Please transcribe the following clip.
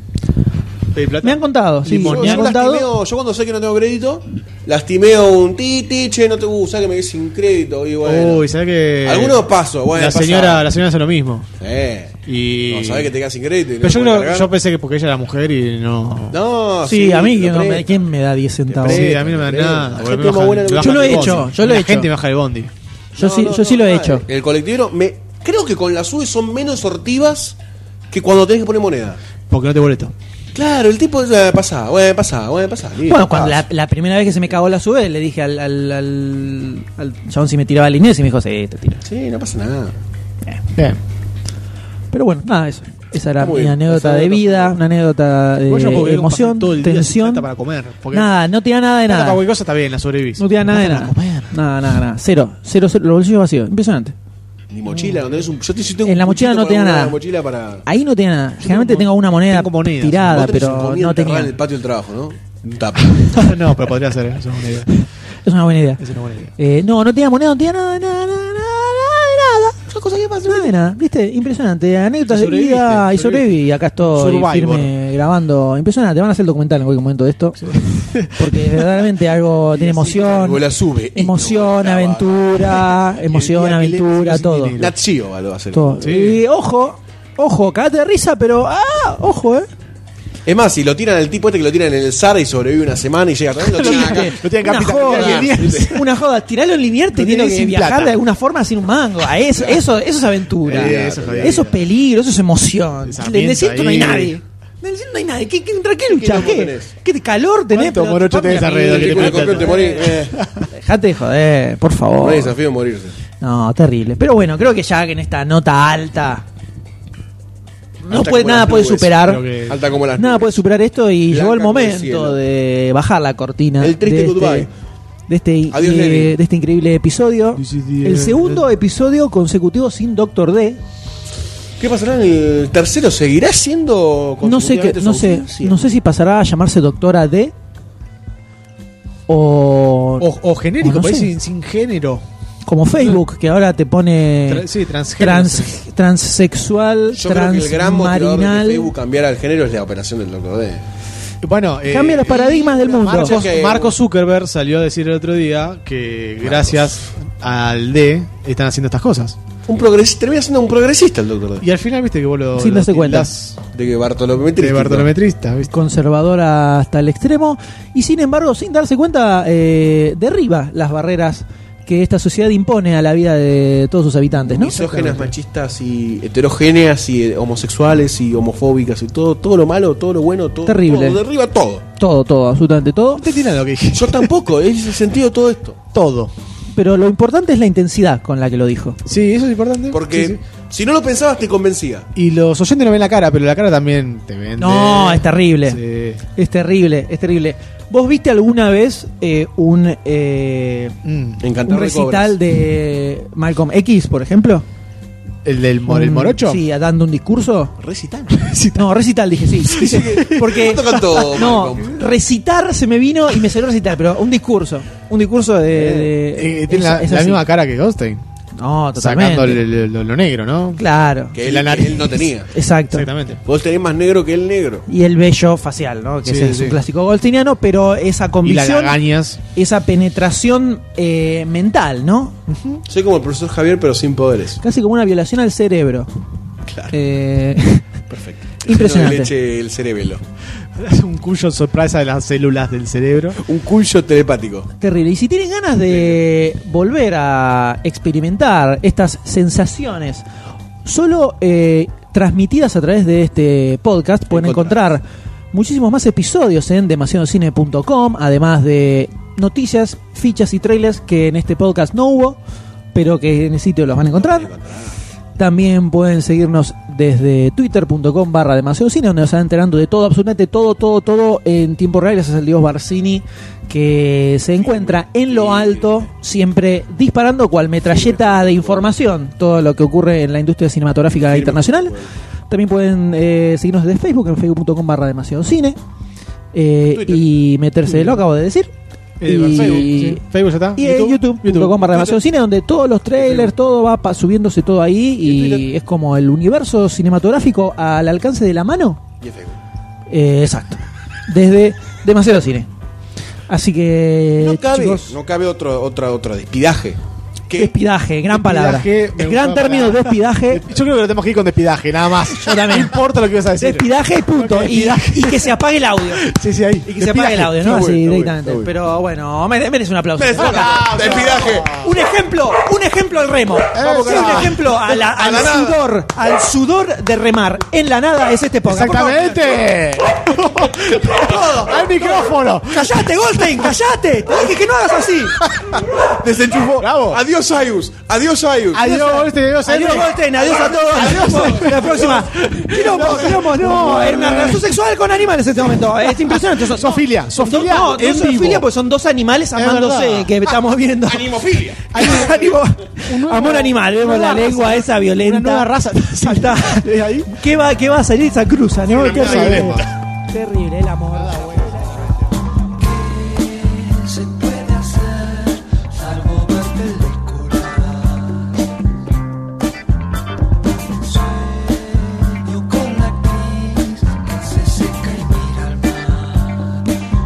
Pedí plata. Me han contado, sí, Limón. me yo, han contado. lastimeo- yo cuando sé que no tengo crédito, lastimeo un titi, che, no te gusta que me quedé sin crédito. Y bueno. Uy, ¿sabes que Algunos paso, bueno, la pasa. señora, la señora hace lo mismo. Eh. Y. No sabés que te quedas sin crédito. y no Pero yo te puedes creo- cargar. yo pensé que porque ella era mujer y no. No, Sí, a mí, Ah, lo que no me- presta. ¿quién me da 10 centavos? Te Sí, presta, a mí no me da te presta. nada. La boludo, gente me es más bajan- buena que- me Yo bajan lo he el bondi. hecho, yo lo he La hecho. gente baja el bondi. Yo No, sí, no, yo sí no, lo he mal. hecho. El colectivo, me, creo que con la SUBE son menos sortivas que cuando tenés que poner moneda. Porque no te boleto. Claro, el tipo eh, pasá, bueno, pasá, bueno, pasá. listo, Bueno, cuando la, pasa. la primera vez que se me cagó la sube, le dije al, al, al, al chabón si me tiraba el Inés y me dijo, sí, te tiro. Sí, no pasa nada. Bien. Pero bueno, nada, eso. Esa era Muy mi bien. anécdota Esa de anécdota vida, una anécdota de Igual yo no puedo creer que Eh, emoción, pasan todo el día sin tensión. plata para comer, porque- nada, no te da nada de Nada. Para nada. cualquier cosa está bien, la sobrevivís. No te da nada de nada. Nada, nada, nada. Cero, cero, cero. Los bolsillos vacíos. Impresionante. Ni mochila, no tenés un. Yo te, yo tengo En un la mochila cuchito no te para da una nada. mochila para. Ahí no tenía nada. Generalmente tengo una moneda tengo monedas. tirada, Vos tenés un pero comida no enterrada tenía. en el patio del trabajo, ¿no? Un tapa. no, pero podría ser, ¿eh? eso es una idea. Es una buena idea. Es una buena idea. Eh, no, no tenía moneda, no tenía nada, nada, nada, nada, nada, nada. Una cosa que pasa. Nada de nada. ¿Viste? Impresionante. Anécdotas Y de vida sobreviviste, y sobreviví. Y Acá estoy Survivor. firme grabando. Impresionante. Van a hacer el documental en cualquier momento de esto. Porque verdaderamente algo tiene Luego emoción. la sube. y no Emoción, graba. aventura, emoción, día que le- aventura, sin todo. dinero. Nat Geo va, lo va a hacer. Todo. Sí. Y ojo, ojo, cagate de risa, pero ah, ojo, eh. Es más, si lo tiran al tipo este que lo tiran en el Zara y sobrevive una semana y llega también, lo tiran acá. lo tienen una capitalizado joda, en Liniers. una joda, tirarlo en Liniers teniendo tenés que sin viajar plata. de alguna forma sin un mango. Ah, eso, eso, eso es aventura. Sí, eso es jodida. eso es peligro, eso es emoción. Esa En el desierto no hay ahí. nadie. En el desierto no hay nadie. ¿Qué, qué, ¿Contra qué luchas? loco ¿Qué, tenés? ¿Qué calor tenés? ¿Cuánto Pero morocho chupame tenés la alrededor mierda. que te Película de campeón, te morís. Eh, Dejate de joder, por no favor. hay desafío de morirse. No, terrible. Pero bueno, creo que ya que en esta nota alta. No Alta puede, como nada las puede nubes, superar. creo que- Alta como las Nada puede superar esto y Ah, Blanca llegó el como el cielo. momento de bajar la cortina. El triste de goodbye. de este, Adiós, eh, Nelly. de este increíble episodio. This is the eh, El end. segundo episodio consecutivo sin Doctor D. ¿Qué pasará en el tercero? ¿Seguirá siendo pues- No sé qué, consecutivamente no sé, Sausina? no sé si pasará a llamarse Doctora D o, Oh. O, o genérico, O no por ahí sé. sin, sin género. como Facebook que ahora te pone Tra- sí, transgénero. Eh. trans, transsexual, Yo creo que el gran motivador de que transmarinal. Facebook cambiara el género es la operación del Doctor D. Bueno, eh, Cambia los paradigmas del mundo. Marcos, que- Marco Zuckerberg salió a decir el otro día que gracias al D están haciendo estas cosas. Un progres- termina siendo un progresista el Doctor D. Y al final, viste que vos lo. Sin lo darse cuenta. tildás De que Bartolometri. De Bartolometrista, ¿viste? conservadora hasta el extremo y sin embargo sin darse cuenta eh, derriba las barreras que esta sociedad impone a la vida de todos sus habitantes, ¿no? Misógenas, machistas y heterogéneas y eh, homosexuales y homofóbicas y todo, todo lo malo, todo lo bueno, todo. Terrible. todo, derriba todo. Todo, todo, absolutamente todo. Usted tiene lo que dije. Yo tampoco, es el sentido de todo esto. Todo. Pero lo importante es la intensidad con la que lo dijo. Sí, eso es importante. Porque Sí, sí. si no lo pensabas, te convencía. Y los oyentes no ven la cara, pero la cara también te vende. No, es terrible. Sí. Es terrible, es terrible. ¿Vos viste alguna vez eh, un, eh, Mm. un Encantador de recital cobras. de Malcolm X, por ejemplo? ¿El del mor- el Un- morocho? Mm, Sí, dando un discurso. Recital. No, recital dije, sí. Porque ¿Cuánto cantó no, Malcolm? recitar se me vino y me salió recitar, pero un discurso, un discurso de, de- Eh, tiene es- la, es la así. misma cara que Goldstein. No, Sacando totalmente. el- el- lo, lo negro, ¿no? Claro. Que él, La nariz. que él no tenía. Exacto. Exactamente. Vos tenés más negro que el negro. Y el vello facial, ¿no? Que Sí, ese es sí. un clásico goldsteiniano, pero esa Y las convicción, lagañas. esa penetración eh, mental, ¿no? Soy como el profesor Javier, pero sin poderes. Casi como una violación al cerebro. Claro. Eh, Perfecto. Impresionante. Le eche el cerebelo. Un cuyo sorpresa de las células del cerebro. Un cuyo telepático. terrible. Y si tienen ganas de volver a experimentar estas sensaciones, solo eh, transmitidas a través de este podcast, pueden Encontrar. encontrar muchísimos más episodios en demasiadocine.com, además de noticias, fichas y trailers que en este podcast no hubo, pero que en el sitio los van a encontrar. También pueden seguirnos desde twitter.com barra demasiado cine, donde nos están enterando de todo, absolutamente todo, todo, todo en tiempo real. Gracias al Dios Barcini, que se encuentra en lo alto, siempre disparando cual metralleta de información, todo lo que ocurre en la industria cinematográfica Firme, internacional. bueno. También pueden eh, seguirnos desde Facebook, en facebook.com barra demasiado cine, eh, Twitter. y meterse, lo acabo de decir. Eh, Y- Facebook. sí. Facebook ya está. Y en YouTube.com barra demasiado cine, donde todos los trailers, todo va pa- subiéndose todo ahí Y y, Twitter. es como el universo cinematográfico al alcance de la mano. Y Facebook. Eh, exacto. Desde demasiado cine. Así que, no cabe, Eh, chicos, no cabe otro, otra, otra despidaje. ¿Qué? despidaje, gran palabra. Despidaje, me gran gusta la término, palabra. despidaje. Yo creo que lo tenemos que ir con despidaje, nada más. Yo también. No importa lo que ibas a decir. Despidaje y punto. Ok, Y- despidaje. Y, que se apague el audio. Sí, sí, ahí. Y que se apague el audio, ¿no? Está Así bueno, está directamente. bueno, está Pero bueno, mere- merece un aplauso. Merece un aplauso. Despidaje. Un ejemplo, un ejemplo al remo. Vamos, Sí, un carajo. ejemplo a la- Eh, A al la nada. sudor, al sudor de remar en la nada es este podcast. Exactamente. Al micrófono. Por favor, ¡Callate, Goldstein! ¡Callate! ¡Te dije que no hagas así! Desenchufó. Bravo. Adiós, Ayus. Adiós, Ayus. Adiós, Goldstein, adiós, Adiós, Henry. Goldstein, adiós a todos. La próxima. Quilombo, quilombo, no. Era una relación sexual con animales en este momento. Es impresionante. Son- Sofilia, sofilia No, no en es zoofilia vivo. porque son dos animales amándose verdad. que estamos viendo. Animofilia. Ánimo. Amor animal, vemos la lengua esa violenta. Una nueva raza. Saltá. De ahí. ¿Qué va, qué va a salir esa cruza? ¿no? Una nueva Terrible. lengua. Terrible el amor.